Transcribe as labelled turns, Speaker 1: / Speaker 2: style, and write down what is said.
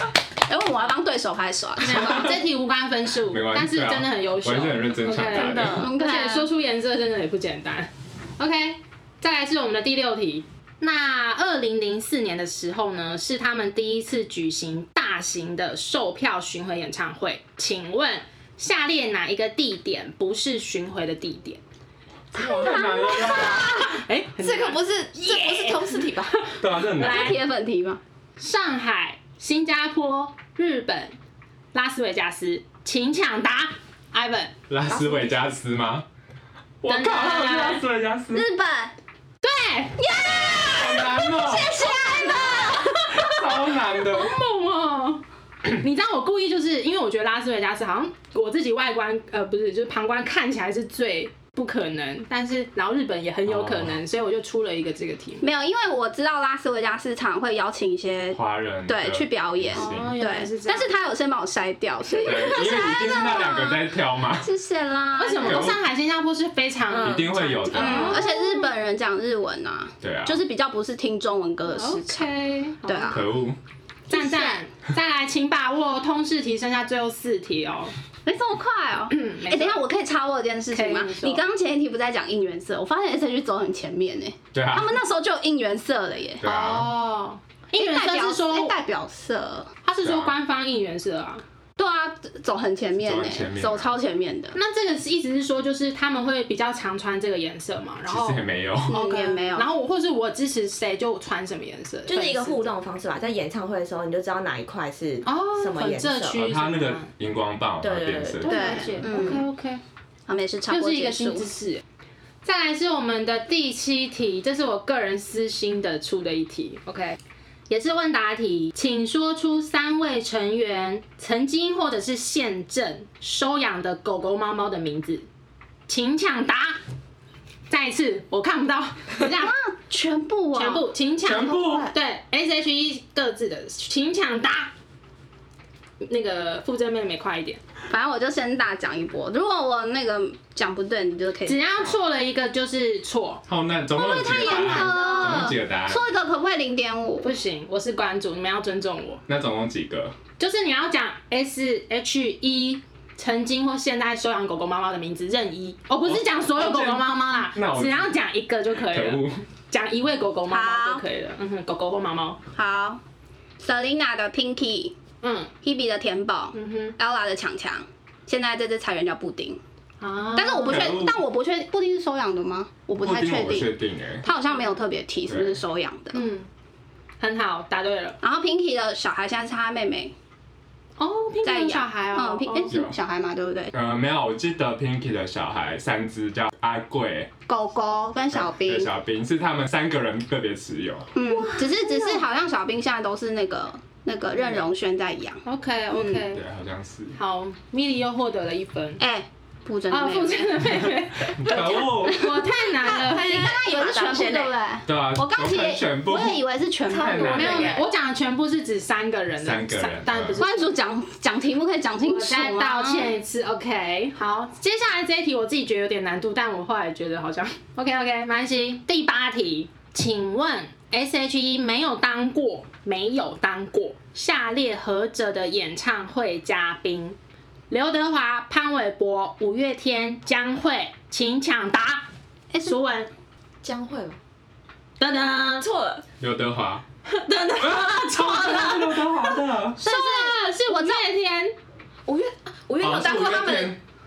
Speaker 1: 哎、我要帮对手拍手啊，
Speaker 2: 没有这题无关分数
Speaker 3: 没，关
Speaker 2: 但
Speaker 3: 系，
Speaker 2: 是
Speaker 3: 对啊
Speaker 2: 真的很优秀，
Speaker 3: 我还是很认真
Speaker 2: OK，
Speaker 3: 抢答
Speaker 2: 真
Speaker 3: 的。
Speaker 2: 的，
Speaker 1: OK
Speaker 2: 而且说出颜色真的也不简单。OK，再来是我们的第六题。那二零零四年的时候呢，是他们第一次举行大型的售票巡回演唱会。请问下列哪一个地点不是巡回的地点？
Speaker 3: 哇太难了吧，
Speaker 2: 哎、很
Speaker 4: 这个
Speaker 2: 难
Speaker 4: 不是，这不是通识题吧？
Speaker 3: 对啊，这很难。
Speaker 1: 铁粉题吗？
Speaker 2: 上海、新加坡、日本、拉斯维加斯，请抢答，Ivan。
Speaker 3: 拉斯维加斯吗？我
Speaker 2: 等等
Speaker 3: 靠，
Speaker 1: 啊
Speaker 3: 拉斯维加斯，
Speaker 1: 日本，
Speaker 2: 对，
Speaker 3: 好难哦，
Speaker 1: 谢爱 的，
Speaker 3: 超难的。
Speaker 2: 梦哦！你知道我故意就是因为我觉得拉斯维加斯好像我自己外观呃不是就是旁观看起来是最不可能，但是然后日本也很有可能，所以我就出了一个这个题目。
Speaker 1: 没有，因为我知道拉斯维加斯常会邀请一些
Speaker 3: 华人的
Speaker 1: 对去表演
Speaker 3: 明星
Speaker 2: 哦
Speaker 1: 对
Speaker 2: 原来是，这
Speaker 1: 但
Speaker 2: 样
Speaker 1: 是他有先把我筛掉，所以
Speaker 3: 对，因为一定是那两个在挑嘛，
Speaker 1: 谢谢啦。
Speaker 2: 为什么上海、新加坡是非常
Speaker 4: 嗯
Speaker 3: 一定会有的啊。
Speaker 1: 嗯而且日本人讲日文啊，
Speaker 3: 对啊，
Speaker 1: 就是比较不是听中文歌的市场。
Speaker 2: 哦 OK？
Speaker 1: 对啊
Speaker 3: 可恶，
Speaker 2: 赞赞，再来，请把握通识题，剩下最后四题哦。
Speaker 1: 没这么快哦。哎、
Speaker 2: 没
Speaker 1: 等一
Speaker 2: 错
Speaker 1: 下，我可以插我一件事情吗
Speaker 2: 可以你？说
Speaker 1: 你刚刚前一题不是在讲应援色，我发现 S H 走很前面呢、
Speaker 3: 对啊
Speaker 1: 他，们那时候就有应援色了耶。
Speaker 3: 对啊，
Speaker 2: 哦，应援
Speaker 1: 代
Speaker 2: 色
Speaker 1: 表
Speaker 2: 是
Speaker 1: 哎
Speaker 2: 说，
Speaker 1: 代表色，
Speaker 2: 他是说官方应援色啊。
Speaker 1: 对啊，走很前面
Speaker 3: 走
Speaker 1: 呢、
Speaker 3: 很前面啊
Speaker 1: 走超前面的。
Speaker 2: 那这个是意思是说，就是他们会比较常穿这个颜色嘛？然
Speaker 3: 其
Speaker 2: 后
Speaker 3: 实也没有，
Speaker 1: 嗯，也没有。
Speaker 2: 啊然后我或是我支持谁就穿什么颜色，
Speaker 4: 就是一个
Speaker 2: 粉色
Speaker 4: 互动方式吧，在演唱会的时候你就知道哪一块是
Speaker 2: 哦
Speaker 4: 什么
Speaker 2: 粉
Speaker 4: 颜色
Speaker 2: 色。区
Speaker 3: 哦他那个荧光棒啊把它变色，
Speaker 4: 对
Speaker 1: 了解嗯
Speaker 2: OK，
Speaker 1: 他们也是差不
Speaker 2: 又
Speaker 1: 多
Speaker 2: 是一
Speaker 1: 结
Speaker 2: 个新
Speaker 1: 束啊
Speaker 2: 知。识。再来是我们的第七题，这是我个人私心的出的一题，OK，也是问答题，请说出三位成员曾经或者是现正收养的狗狗、猫猫的名字，请抢答。再一次，我看不到，等一下，
Speaker 1: 全部啊，
Speaker 2: 全部，请抢，
Speaker 3: 全部
Speaker 2: 对，S H E 各自的，请抢答。那个傅正妹妹快一点，
Speaker 1: 反正我就先大讲一波。如果我那个讲不对，你就可以
Speaker 2: 只要错了一个就是错，
Speaker 3: 好难，总共有几
Speaker 1: 太
Speaker 3: 个
Speaker 1: 严
Speaker 3: 答
Speaker 1: 格
Speaker 3: 案？总共几个答
Speaker 1: 了。
Speaker 3: 案？
Speaker 1: 错一个可不可以零点五？
Speaker 2: 不行，我是关主，你们要尊重我。
Speaker 3: 那总共几个？
Speaker 2: 就是你要讲 S H E 曾经或现在收养狗狗、猫猫的名字任意，我、不是讲所有狗狗、猫猫啦
Speaker 3: 哦那，我
Speaker 2: 只要讲一个就可以
Speaker 1: 啊
Speaker 2: 了，
Speaker 3: 可恶，
Speaker 2: 讲一位狗狗、猫猫
Speaker 1: 好
Speaker 2: 就可以了。嗯哼，狗狗或猫猫，
Speaker 1: 好，Selina 的 Pinky，
Speaker 2: 嗯
Speaker 1: Hebe 的甜宝、
Speaker 2: 嗯
Speaker 1: Ella 的强强，现在这只裁员叫布丁，
Speaker 2: 哼，啊，
Speaker 1: 但是我不确
Speaker 3: 可恶，
Speaker 1: 但我不确布丁是收养的吗？我不
Speaker 3: 布
Speaker 1: 太
Speaker 3: 丁
Speaker 1: 确
Speaker 3: 嗯我不确
Speaker 1: 定，
Speaker 3: 定哎，
Speaker 1: 他好像没有特别提是不是收养的。
Speaker 2: 嗯，很好，答对了。
Speaker 1: 然后 Pinky 的小孩现在是他妹妹
Speaker 2: 哦，拼
Speaker 1: 在
Speaker 2: 有
Speaker 1: 养，
Speaker 2: 小孩
Speaker 1: 嗯
Speaker 2: 哦，
Speaker 1: ，Pin
Speaker 2: 哦
Speaker 1: 诶是小孩嘛，对不对？
Speaker 3: 呃，没有，我记得 Pinky 的小孩三只叫阿贵、
Speaker 1: 狗狗跟小兵
Speaker 3: 对，小兵是他们三个人个别持有，
Speaker 1: 嗯，只是只是好像小兵现在都是那个那个任容萱在养，
Speaker 2: OK OK，
Speaker 3: 对，好像是。
Speaker 2: 好，米莉又获得了一分。
Speaker 1: 哎，不真的
Speaker 2: 哦，
Speaker 1: 妹
Speaker 2: 傅
Speaker 1: 妹，
Speaker 2: 真的妹妹，
Speaker 3: 可恶，
Speaker 2: 我太难了。
Speaker 1: 你哎刚刚以为是全部对不对？
Speaker 3: 哦对啊，
Speaker 1: 我刚
Speaker 3: 怎
Speaker 1: 其
Speaker 3: 么可能全
Speaker 1: 实
Speaker 3: 部
Speaker 1: 我也以为是全部，
Speaker 4: 太难了
Speaker 2: 没
Speaker 3: 对
Speaker 2: 有，我讲的全部是指三个人的，
Speaker 3: 三个人嗯
Speaker 2: 但不是
Speaker 1: 关主讲讲题目可以讲清
Speaker 2: 我
Speaker 1: 楚啊
Speaker 2: 再
Speaker 1: 吗
Speaker 2: 道歉一次，OK。好，接下来这一题我自己觉得有点难度，但我后来觉得好像 OK OK，没关系。第八题，请问 S H E 没有当过，没有当过下列何者的演唱会嘉宾？刘德华、潘玮柏、五月天、江蕙，请抢答。
Speaker 1: 哎
Speaker 2: 苏文，
Speaker 4: 江蕙吧，
Speaker 2: 噔噔，
Speaker 4: 错了，
Speaker 3: 刘德华，啊
Speaker 2: 错 了，
Speaker 3: 刘德华 的，
Speaker 1: 是
Speaker 2: 是是五月天，
Speaker 4: 五月五月有当过他们，